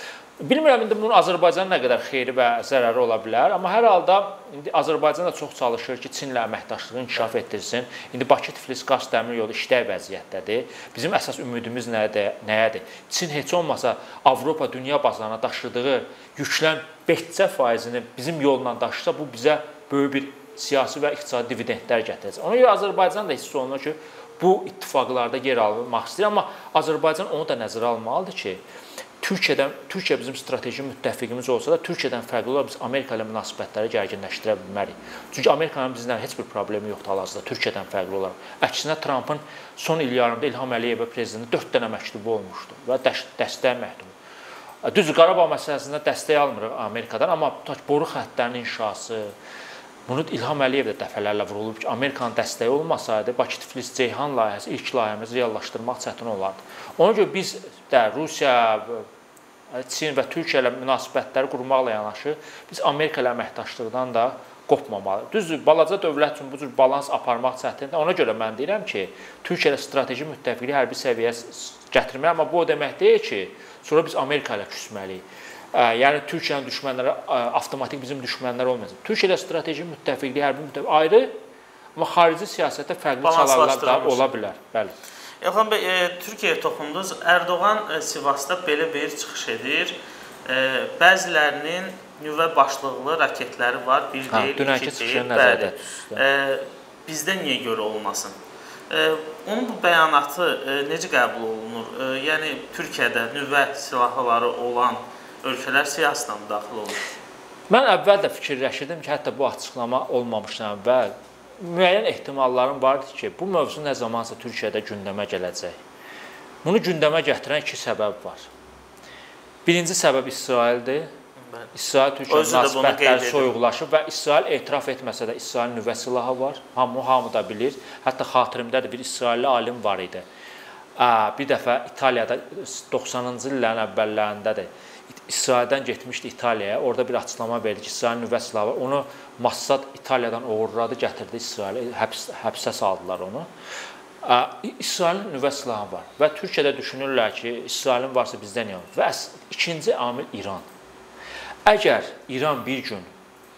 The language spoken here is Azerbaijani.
Bilmirəm indi bunun Azərbaycana nə qədər xeyri və zərəri ola bilər, amma hər halda indi Azərbaycan da çox çalışır ki, Çinlə əməkdaşlığı inkişaf etdirsin. İndi Bakı Tiflis qaz dəmir yolu işlək vəziyyətdədir. Bizim əsas ümidimiz nədir? Nəyədir? Çin heç olmasa Avropa dünya bazarına daşıdığı yüklən 5 faizini bizim yolla daşısa, bu bizə böyük bir siyasi və iqtisadi dividendlər gətirəcək. Ona görə Azərbaycan da hiss olunur ki, bu ittifaqlarda yer almaq istəyir, amma Azərbaycan onu da nəzərə almalıdır ki, Türkiyədən Türkiyə bizim strateji müttəfiqimiz olsa da Türkiyədən fərqli olaraq biz Amerika ilə münasibətləri gərginləşdirə bilmərik. Çünki Amerikanın bizlə heç bir problemi yoxdur hal-hazırda Türkiyədən fərqli olaraq. Əksinə Trampın son il yarımında İlham Əliyevə prezidentin 4 dənə məktubu olmuşdu və dəstək məktubu. Düzdür, Qarabağ məsələsində dəstək almırıq Amerikadan, amma boru xəttlərinin inşası, Bunu İlham Əliyev də dəfələrlə vurulub ki, Amerikanın dəstəyi olmasaydı Bakı Tiflis Ceyhan layihəsi ilk layihəmizi reallaşdırmaq çətin olardı. Ona görə biz də Rusiya, Çin və Türkiyə ilə münasibətləri qurmaqla yanaşı biz Amerika ilə əməkdaşlıqdan da qopmamalıyıq. Düzdür, balaca dövlət üçün bu cür balans aparmaq çətindir. Ona görə mən deyirəm ki, Türkiyə ilə strateji müttəfiqliyi hərbi səviyyəyə gətirmək, amma bu o demək deyil ki, sonra biz Amerika ilə küsməliyik. Yəni Türkiyənin düşmənləri avtomatik bizim düşmənlər olmayacaq. Türkiyə ilə strateji müttəfiqlik, hərbi müttəfiq ayrı, amma xarici siyasətdə fərqli çalarlar da ola bilər. Bəli. Elxan bəy, e, Türkiyəyə toxundunuz. Ərdoğan e, Sivasda belə bir çıxış edir. E, bəzilərinin nüvə başlıqlı raketləri var. Bir hə, deyil, iki deyil. Bəli. E, bizdə niyə görə olmasın? E, onun bu bəyanatı e, necə qəbul olunur? E, yəni Türkiyədə nüvə silahları olan ölkələr siyasətinə mi daxil olur? Mən əvvəl də fikirləşirdim ki, hətta bu açıqlama olmamışdan əvvəl müəyyən ehtimallarım vardı ki, bu mövzu nə zamansa Türkiyədə gündəmə gələcək. Bunu gündəmə gətirən iki səbəb var. Birinci səbəb İsraildir. İsrail-Türkiyə münasibətləri soyuqlaşıb və İsrail etiraf etməsə də İsrailin nüvə silahı var. Hamı hamı da bilir. Hətta xatirimdədir bir İsrailli alim var idi. Bir dəfə İtaliyada 90-cı illərin əvvəllərindədir İsraildən getmişdi İtaliyaya. Orada bir açıqlama verdi ki, İsrailin nüvə silahı onu Mossad İtaliyadan oğurladı, gətirdi İsrailə, həbs həbsə saldılar onu. İsrailin nüvə silahı var və Türkiyədə düşünürlər ki, İsrailin varsa bizdən yox. Və ikinci amil İran. Əgər İran bir gün